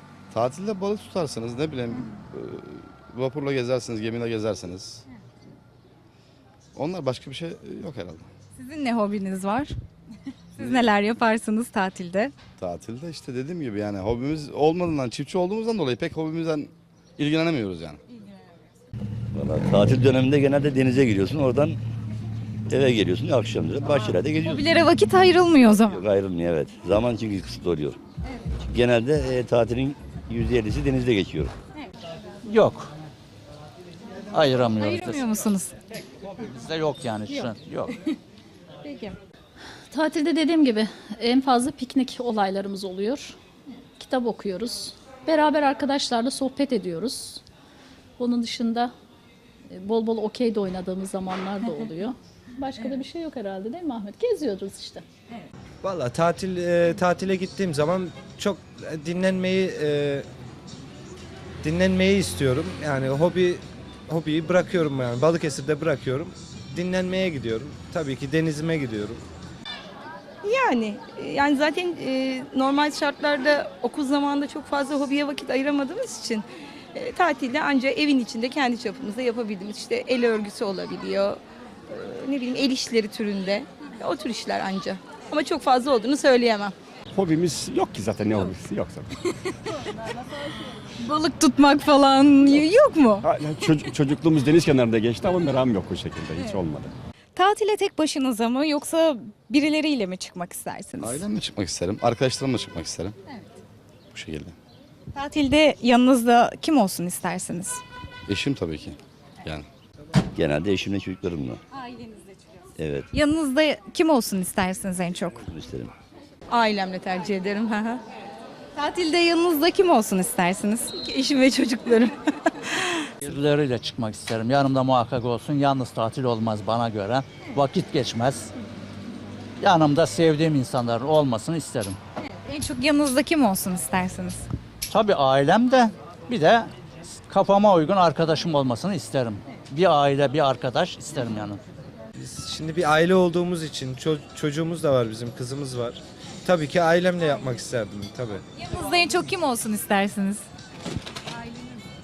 Tatilde balık tutarsınız ne bileyim e, vapurla gezersiniz, gemiyle gezersiniz. Onlar başka bir şey yok herhalde. Sizin ne hobiniz var? Siz neler yaparsınız tatilde? Tatilde işte dediğim gibi yani hobimiz olmadığından, çiftçi olduğumuzdan dolayı pek hobimizden ilgilenemiyoruz yani. Valla tatil döneminde genelde denize giriyorsun. Oradan eve geliyorsun. Akşam üzere bahçelerde geziyorsun. Hobilere vakit ayrılmıyor o zaman. Yok ayrılmıyor evet. Zaman çünkü kısıtlı oluyor. Genelde e, tatilin %50'si denizde geçiyor. Yok. Ayıramıyoruz. Ayırmıyor musunuz? Bizde yok yani şu an. Yok. Peki. Tatilde dediğim gibi en fazla piknik olaylarımız oluyor. Kitap okuyoruz. Beraber arkadaşlarla sohbet ediyoruz. Onun dışında e, bol bol okey de oynadığımız zamanlar da oluyor. Başka da bir şey yok herhalde değil mi Ahmet? Geziyoruz işte. Valla tatil e, tatile gittiğim zaman çok e, dinlenmeyi e, dinlenmeyi istiyorum. Yani hobi hobiyi bırakıyorum yani Balıkesir'de bırakıyorum. Dinlenmeye gidiyorum. Tabii ki denizime gidiyorum. Yani yani zaten e, normal şartlarda okul zamanında çok fazla hobiye vakit ayıramadığımız için e, tatilde ancak evin içinde kendi çapımızda yapabildiğimiz işte el örgüsü olabiliyor. Ne bileyim el işleri türünde. O tür işler anca. Ama çok fazla olduğunu söyleyemem. Hobimiz yok ki zaten ne hobisi yok zaten. Balık tutmak falan yok mu? Ha, yani çocuk- çocukluğumuz deniz kenarında geçti ama meram yok o şekilde hiç olmadı. Tatile tek başınıza mı yoksa birileriyle mi çıkmak istersiniz? Ailemle çıkmak isterim, arkadaşlarımla çıkmak isterim. Bu şekilde. Tatilde yanınızda kim olsun istersiniz? Eşim tabii ki. Yani Genelde eşimle çocuklarımla. Evet. Yanınızda kim olsun istersiniz en çok? bunu isterim. Ailemle tercih ederim. Tatilde yanınızda kim olsun istersiniz? Eşim ve çocuklarım. Birileriyle çıkmak isterim. Yanımda muhakkak olsun. Yalnız tatil olmaz bana göre. Vakit geçmez. Yanımda sevdiğim insanların olmasını isterim. En çok yanınızda kim olsun istersiniz? Tabii ailem de bir de kafama uygun arkadaşım olmasını isterim. Bir aile, bir arkadaş isterim yani. Biz şimdi bir aile olduğumuz için ço- çocuğumuz da var bizim kızımız var. Tabii ki ailemle yapmak isterdim tabii. Yanınızda en çok kim olsun istersiniz?